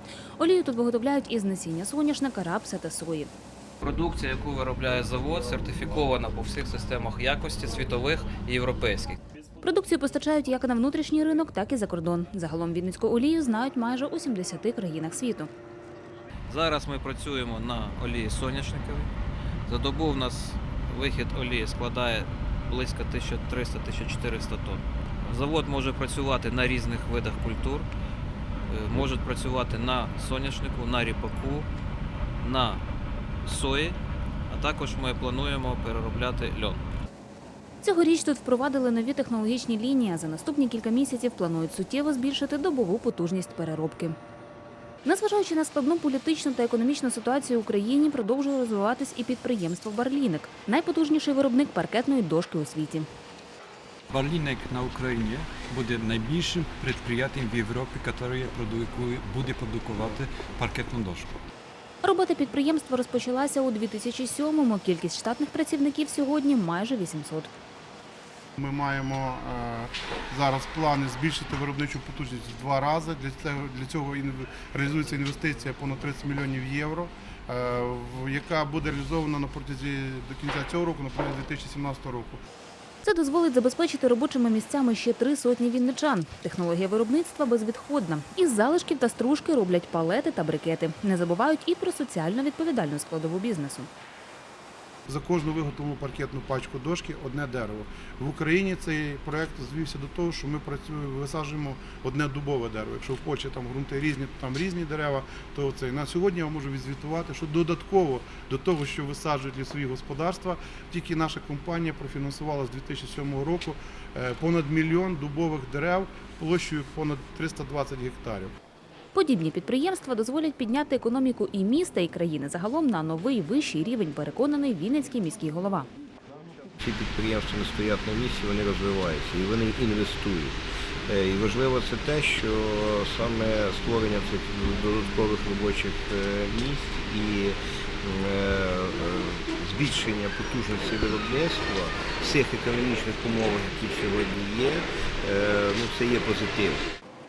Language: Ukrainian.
Олію тут виготовляють із насіння соняшника, рапса та сої. Продукція, яку виробляє завод, сертифікована по всіх системах якості світових і європейських. Продукцію постачають як на внутрішній ринок, так і за кордон. Загалом Вінницьку олію знають майже у 70 країнах світу. Зараз ми працюємо на олії соняшниковій. За добу в нас вихід олії складає близько 1300-1400 тонн. Завод може працювати на різних видах культур, Е, можуть працювати на соняшнику, на ріпаку, на сої, а також ми плануємо переробляти льон. Цьогоріч тут впровадили нові технологічні лінії, а за наступні кілька місяців планують суттєво збільшити добову потужність переробки. Незважаючи на складну політичну та економічну ситуацію в Україні, продовжує розвиватись і підприємство Барліник, найпотужніший виробник паркетної дошки у світі. Барлінек на Україні буде найбільшим підприємством в Європі, яке буде продукувати паркетну дошку. Робота підприємства розпочалася у 2007-му. Кількість штатних працівників сьогодні майже 800. Ми маємо е, зараз плани збільшити виробничу потужність в два рази. Для цього, реалізується інвестиція понад 30 мільйонів євро, е, яка буде реалізована на протязі до кінця цього року, на протязі 2017 року. Це дозволить забезпечити робочими місцями ще три сотні вінничан. Технологія виробництва безвідходна. Із залишків та стружки роблять палети та брикети. Не забувають і про соціально відповідальну складову бізнесу. За кожну виготовлену паркетну пачку дошки одне дерево. В Україні цей проект звівся до того, що ми працюємо, висаджуємо одне дубове дерево. Якщо в Польщі там ґрунти різні, то там різні дерева, то це на сьогодні я можу відзвітувати, що додатково до того, що висаджують лісові господарства, тільки наша компанія профінансувала з 2007 року е, понад мільйон дубових дерев площею понад 320 гектарів. Подібні підприємства дозволять підняти економіку і міста, і країни загалом на новий вищий рівень, переконаний Вінницький міський голова. Ці підприємства не стоять на місці, вони розвиваються і вони інвестують. Е, І важливо це те, що саме створення цих додаткових робочих е, місць і е, збільшення потужності виробництва в цих економічних умовах, які сьогодні є, ну це є позитив.